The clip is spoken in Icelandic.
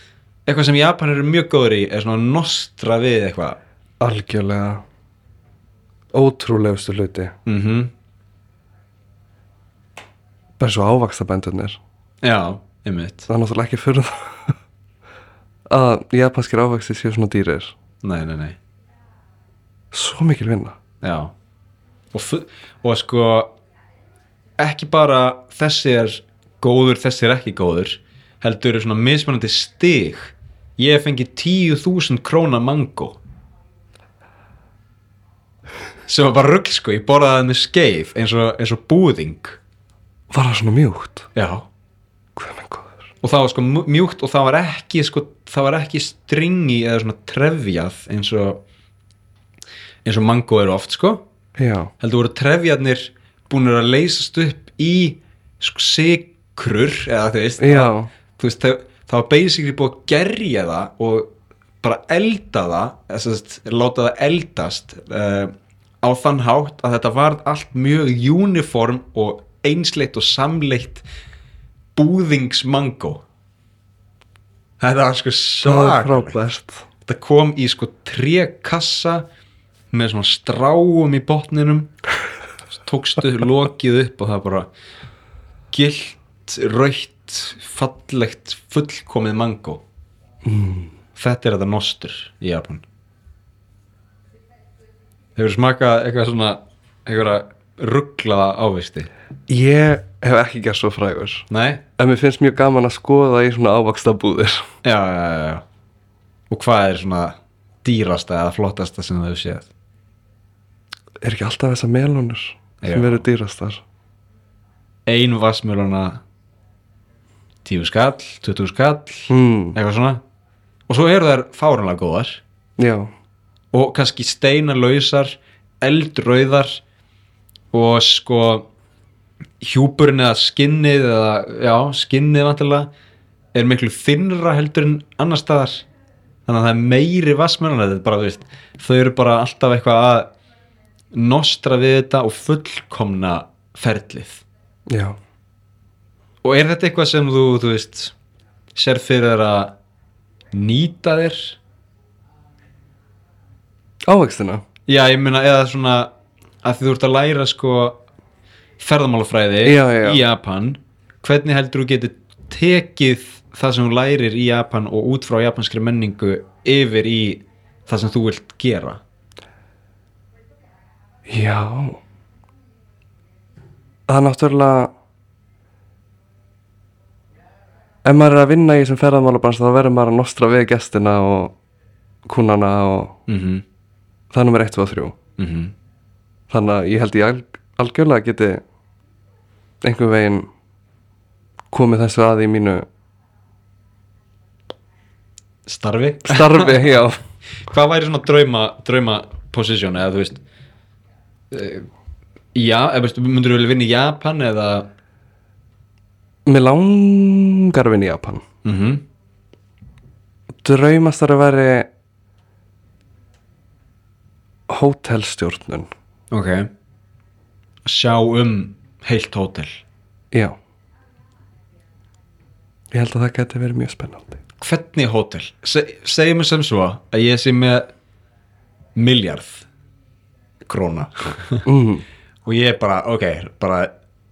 eitthvað sem Japan eru mjög góður í er svona að nostra við eitthvað algjörlega ótrúlegustu hluti mhm bara svo ávaxtabændurnir já, einmitt það er náttúrulega ekki fyrir það að japanskir ávaxti séu svona dýrir nei, nei, nei svo mikil vinna Já og, fu- og sko ekki bara þessi er góður, þessi er ekki góður heldur eru svona mismunandi stig ég fengi 10.000 króna mango sem var bara rugg sko, ég borðaði það með skeif eins og, eins og búðing var það svona mjúkt Já. hvað minn góður og það var sko mj- mjúkt og það var ekki sko, það var ekki stringi eða svona trefjað eins og eins og mango eru oft sko já, heldur voru trefjarnir búinir að leysast upp í sko sikrur eða þú veist, já, þú veist það, það var basically búið að gerja það og bara elda það eða, sest, láta það eldast uh, á þann hátt að þetta varð allt mjög uniform og einsleitt og samleitt búðingsmango þetta var sko það er svak frábært þetta kom í sko trekassa með svona stráum í botninum Svo tókstu lokið upp og það bara gilt, rautt fallegt, fullkomið mango mm. þetta er þetta nostur í Japan hefur smakað eitthvað svona eitthvað rugglaða ávisti Ég hef ekki gert svo frægur nei, En mér finnst mjög gaman að skoða í svona ávaksta búðir já, já, já, já og hvað er svona dýrasta eða flottasta sem þau séð Er ekki alltaf þessar melónur Já. sem eru dýrastar ein vassmjöluna tíu skall, 20 skall mm, eitthvað svona og svo eru þær fáranlega góðar Já, og kannski steinalausar eldrauðar og sko hjúpurinn eða skinnið eða, já, skinnið vantilega er miklu þinnra heldur en annar staðar þannig að það er meiri vassmjöluna þetta er bara, þú veist, þau eru bara alltaf eitthvað að nostra við þetta og fullkomna ferlið já Og er þetta eitthvað sem þú, þú veist, sér fyrir þér að nýta þér? Ávakstina Já, ég meina, eða svona að því þú ert að læra sko ferðamálafræði Já, já, já. í Japan hvernig heldur þú getur tekið það sem þú lærir í Japan og út frá japanskri menningu yfir í það sem þú vilt gera? Já Það er náttúrulega Ef maður er að vinna í þessum ferðamálabans þá verður maður að nostra við gestina og kúnana og Mhm, það er nummer 1 og 3 mhm, þannig að ég held ég alg algjörlega geti einhver veginn komið þessu að í mínu starfi? starfi, já Hvað væri svona drauma, drauma position eða þú veist eh, Já, eða veist, myndur þú vilja vinna í Japan eða Mér langar að vinna í Japan mhm Draumastar að veri hótelstjórnun Ok Að Sjá um heilt hótel Já Ég held að það geti verið mjög spennandi Hvernig hótel? Se, segjum við sem svo að ég sé með miljard króna mm, og ég er bara, ok, bara